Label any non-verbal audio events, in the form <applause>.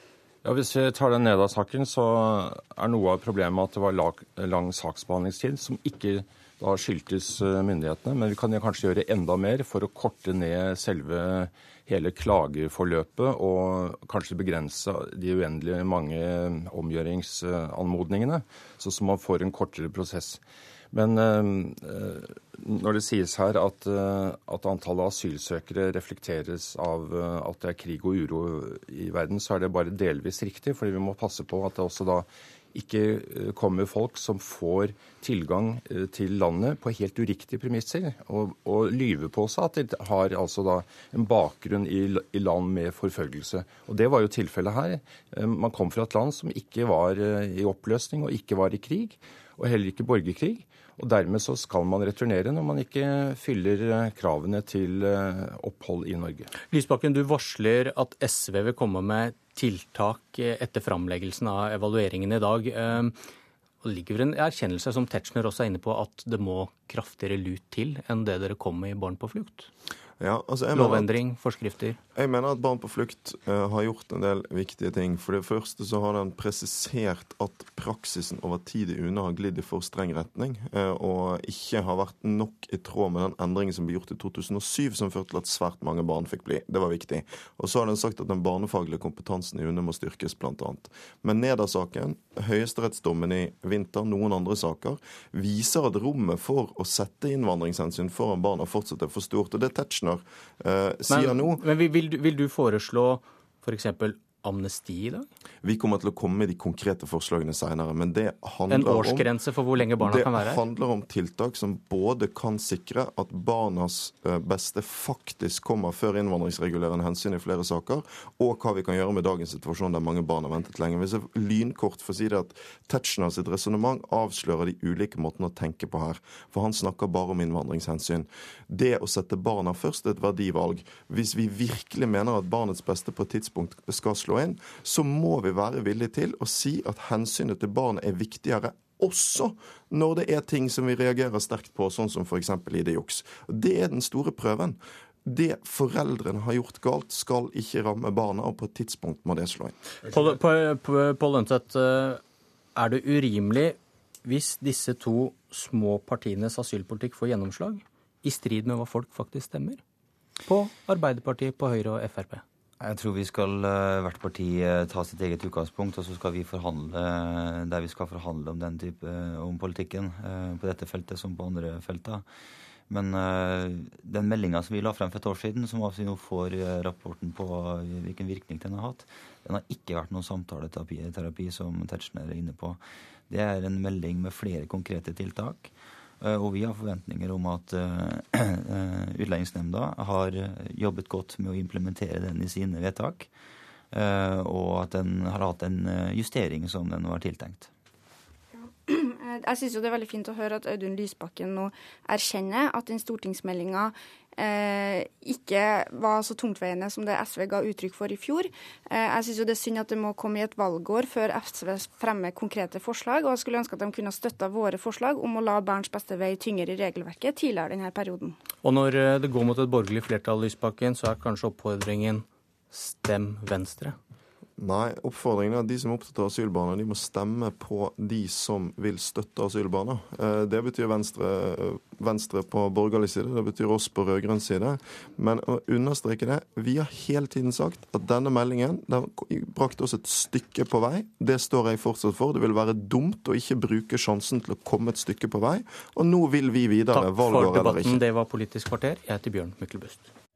Ja, Hvis vi tar den Neda-saken, så er noe av problemet at det var lang, lang saksbehandlingstid, som ikke da skyldtes eh, myndighetene. Men vi kan kanskje gjøre enda mer for å korte ned selve hele klageforløpet og kanskje begrense de uendelig mange omgjøringsanmodningene, sånn som man får en kortere prosess. Men eh, når det sies her at, eh, at, antallet asylsøkere reflekteres av eh, at det er krig og uro i verden, så er det bare delvis riktig. fordi vi må passe på at det også da ikke kommer folk som får tilgang til landet på helt uriktige premisser, og, og lyver på seg at de har altså da en bakgrunn i, i, land med forfølgelse. Og Det var jo tilfellet her. Man kom fra et land som ikke var i oppløsning og ikke var i krig, og heller ikke borgerkrig. Og Dermed så skal man returnere når man ikke fyller eh, kravene til eh, opphold i Norge. Lysbakken, du varsler at SV vil komme med tiltak eh, etter framleggelsen av evalueringen i dag. Og det ligger en erkjennelse, som Tetzschner også er inne på, at det må kraftigere lut til enn det dere kom med i Barn på flukt? Ja, altså Lovendring, forskrifter? Jeg mener at Barn på flukt uh, har gjort en del viktige ting. For det første så har den presisert at praksisen over tid i UNE har glidd i for streng retning, uh, og ikke har vært nok i tråd med den endringen som ble gjort i 2007, som førte til at svært mange barn fikk bli. Det var viktig. Og så har den sagt at den barnefaglige kompetansen i UNE må styrkes, bl.a. Men Neda-saken, høyesterettsdommen i vinter, noen andre saker, viser at rommet for å sette innvandringshensyn foran barna fortsatt er for stort. Og det Tetzschner uh, sier men, nå Men vil, vil du foreslå f.eks. For amnesti i dag? Vi kommer til å komme med de konkrete forslagene senere. Men det handler En årsgrense for hvor lenge barna kan være her? Det handler om tiltak som både kan sikre at barnas eh, beste faktisk kommer før innvandringsregulerende hensyn i flere saker, og hva vi kan gjøre med dagens situasjon der mange barn har ventet lenge. Hvis jeg lynkort får si det at Tetzschner sitt resonnement avslører de ulike måtene å tenke på her. For han snakker bare om innvandringshensyn. Det å sette barna først er et verdivalg. Hvis vi virkelig mener at barnets beste på et tidspunkt skal slå inn, så må vi være villige til å si at hensynet til barnet er viktigere også når det er ting som vi reagerer sterkt på, sånn som f.eks. ID-juks. Det er den store prøven. Det foreldrene har gjort galt, skal ikke ramme barna, og på et tidspunkt må det slå inn. Pål Lønseth, eh, er det urimelig hvis disse to små partienes asylpolitikk får gjennomslag, i strid med hva folk faktisk stemmer? På Arbeiderpartiet, på Høyre og Frp? Jeg tror vi skal eh, hvert parti eh, ta sitt eget utgangspunkt, og så skal vi forhandle der vi skal forhandle om den type om politikken. Eh, på dette feltet som på andre felter. Men den meldinga som vi la frem for et år siden, som altså nå får rapporten på hvilken virkning den har hatt, den har ikke vært noen samtaleterapi, som Tetzschner er inne på. Det er en melding med flere konkrete tiltak. Eh, og vi har forventninger om at eh, <clears throat> eh, Utlendingsnemnda har jobbet godt med å implementere den i sine vedtak, og at den har hatt en justering som den var tiltenkt. <clears throat> Jeg syns det er veldig fint å høre at Audun Lysbakken nå erkjenner at den stortingsmeldinga eh, ikke var så tungtveiende som det SV ga uttrykk for i fjor. Eh, jeg syns det er synd at det må komme i et valgår før SV fremmer konkrete forslag, og jeg skulle ønske at de kunne støtta våre forslag om å la barns beste vei tyngre i regelverket tidligere denne perioden. Og når eh, det går mot et borgerlig flertall, Lysbakken, så er kanskje oppfordringen stem Venstre? Nei, oppfordringen er at de som er opptatt av asylbarna, de må stemme på de som vil støtte asylbarna. Eh, det betyr Venstre, Venstre på borgerlig side, det betyr oss på rød-grønn side. Men å understreke det, vi har hele tiden sagt at denne meldingen den brakte oss et stykke på vei. Det står jeg fortsatt for. Det vil være dumt å ikke bruke sjansen til å komme et stykke på vei. Og nå vil vi videre, valgår eller ikke. Det var Politisk kvarter. Jeg heter Bjørn Myklebust.